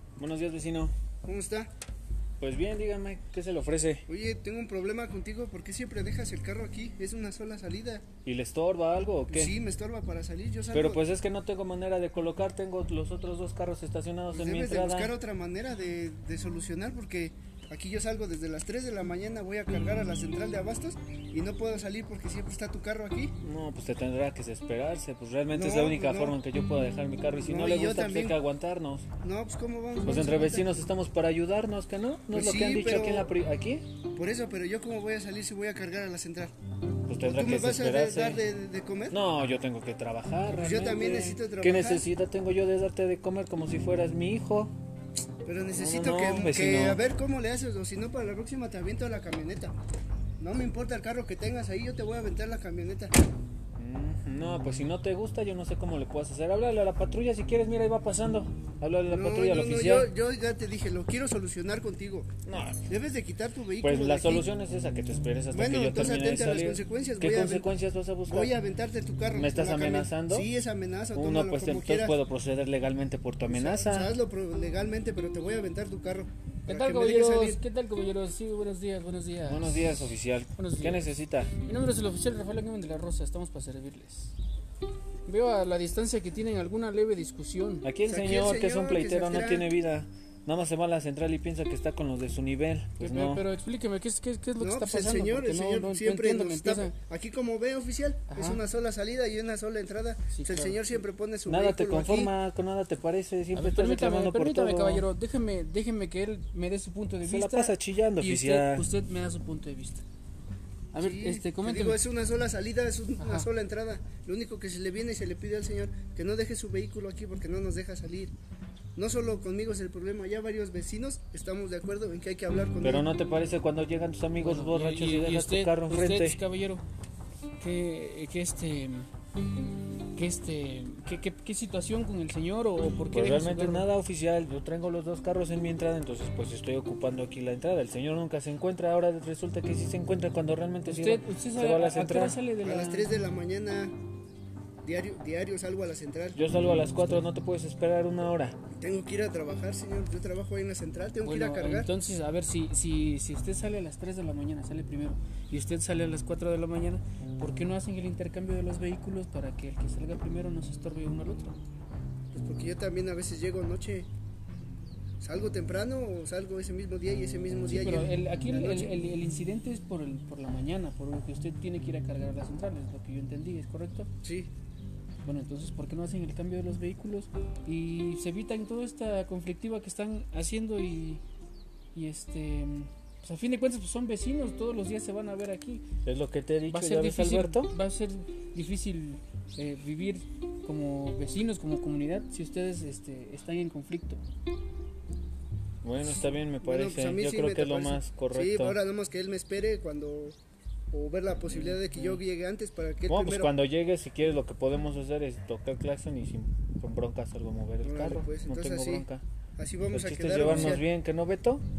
Buenos días, vecino. ¿cómo está? Pues bien, dígame, ¿qué se le ofrece? Oye, tengo un problema contigo, ¿por qué siempre dejas el carro aquí? Es una sola salida. ¿Y le estorba algo o qué? Sí, me estorba para salir, yo salgo. Pero pues es que no tengo manera de colocar, tengo los otros dos carros estacionados Pues en mi debes de entrada. buscar otra manera de, de solucionar porque aquí yo salgo desde las 3 de la mañana, voy a cargar a la central de abastos y no puedo salir porque siempre está tu carro aquí. No, pues te tendrá que desesperarse, pues realmente es No, la única pues, no. forma en que yo pueda dejar mi carro y si no, No, le y yo gusta, pues hay también. que aguantarnos. No, pues ¿cómo vamos? Pues Vamos entre ahorita. vecinos estamos para ayudarnos, ¿que no? ¿No Pues es lo sí, que han dicho pero- aquí en la pri- aquí? Por eso, pero yo cómo voy a salir si voy a cargar a la central. Pues ¿Tú tendrá que me vas a dar- desesperarse. dar de, de comer? No, yo tengo que trabajar. Pues yo también realmente. necesito ¿Qué trabajar. necesidad tengo yo de darte de comer como si fueras mi hijo? Pero necesito no, que, vecino. que a ver cómo le haces, o si no, para la próxima te aviento la camioneta. No me importa el carro que tengas ahí, yo te voy a aventar la camioneta. Mm, No, pues si no te gusta, yo no sé cómo le puedes hacer. Háblale a la patrulla si quieres, mira, ahí va pasando. Háblale a la No, patrulla, al no, no, oficial. yo, yo ya te dije, lo quiero solucionar contigo. No, Debes de quitar tu vehículo. pues de la aquí. solución es esa, que te esperes hasta Bueno, que yo entonces termine de atente a las salir. consecuencias, ¿Qué voy a ver- consecuencias vas a buscar? Voy a aventarte tu carro. ¿Me estás la cami- amenazando? Sí, es amenaza. Uno, tómalo pues como entonces quieras. puedo proceder legalmente por tu amenaza. O sea, hazlo pro- legalmente, pero te voy a aventar tu carro. ¿Qué para tal, que me dejes caballeros? salir. ¿Qué tal, caballeros? Sí, buenos días, buenos días. Buenos días, oficial. Buenos ¿Qué días. necesita? Mi nombre es el oficial Rafael Aguimen de la Rosa, estamos para servirles. Veo a la distancia que tienen alguna leve discusión. Aquí el O sea, Pues aquí el señor, que es un señor que se pleitero, no altera. tiene vida. Nada más se va a la central y piensa que está con los de su nivel. Pues pero, no. pero explíqueme, ¿qué es, qué, es- qué es lo No, que está pues el pasando? señor, Porque el no- señor no- no siempre entiendo que nos tapa. empieza- Aquí como ve oficial, es Ajá. una sola salida y una sola entrada. Sí, O sea, el claro. señor siempre pone su Nada te vehículo aquí. conforma, con nada te parece. A Siempre ver, estás permítame, reclamando por permítame, todo. caballero, déjeme, déjeme que él me dé su punto de Se la vista. pasa chillando, y oficial. usted, usted me da su punto de vista. A ver, Sí, este, te digo, coménteme. es una sola salida, es un- una Ajá. sola entrada. Lo único que se le viene y se le pide al señor que no deje su vehículo aquí porque no nos deja salir. No solo conmigo es el problema, ya varios vecinos estamos de acuerdo en que hay que hablar con Pero él. no te parece cuando llegan tus amigos Bueno, borrachos y, dejas usted, tu carro usted, enfrente. caballero, que, que este, que este, que, que- qué situación con el señor o, o por qué Pues deja su realmente carro? nada oficial, yo traigo los dos carros en mi entrada, entonces pues estoy ocupando aquí la entrada. El señor nunca se encuentra, ahora resulta que sí se encuentra cuando realmente se Usted, iba- usted se sabe va a a, la a qué hora central. sale de A la... las 3 de la mañana diario, diario salgo a la central. Yo salgo a las 4, no te puedes esperar una hora. Tengo que ir a trabajar, señor. Yo trabajo ahí en la central, tengo Bueno, que ir a cargar. entonces, a ver, si, si, si usted sale a las 3 de la mañana, sale primero, y usted sale a las 4 de la mañana, ¿por qué no hacen el intercambio de los vehículos para que el que salga primero no se estorbe uno al otro? Pues porque yo también a veces llego noche. Salgo temprano o salgo ese mismo día y ese mismo Sí, día pero llego el- aquí el, en Pues la el- noche. el- el incidente es por, el, por la mañana, por lo que usted tiene que ir a cargar a las centrales, lo que yo entendí, ¿es correcto? Sí. Bueno, entonces, ¿por qué no hacen el cambio de los vehículos y se evitan toda esta conflictiva que están haciendo y, y este, pues a fin de cuentas, pues son vecinos, todos los días se van a ver aquí. Es lo que te he Va dicho, a ¿ya ser ves, difícil, Alberto? va a ser difícil eh, vivir como vecinos, como comunidad, si ustedes este, están en conflicto. Bueno, está bien, me Bueno, parece. pues a mí yo sí creo me que es lo parece. más correcto. Sí, ahora nada más que él me espere cuando. O ver la posibilidad de que yo llegue antes para que él Bueno, pues primero. cuando llegues, si quieres, lo que podemos hacer es tocar claxon y sin, con broncas salgo a mover el Órale, carro. pues, no entonces tengo así bronca. Así El vamos a chiste es quedar. llevarnos oficial. bien, ¿que no, Beto?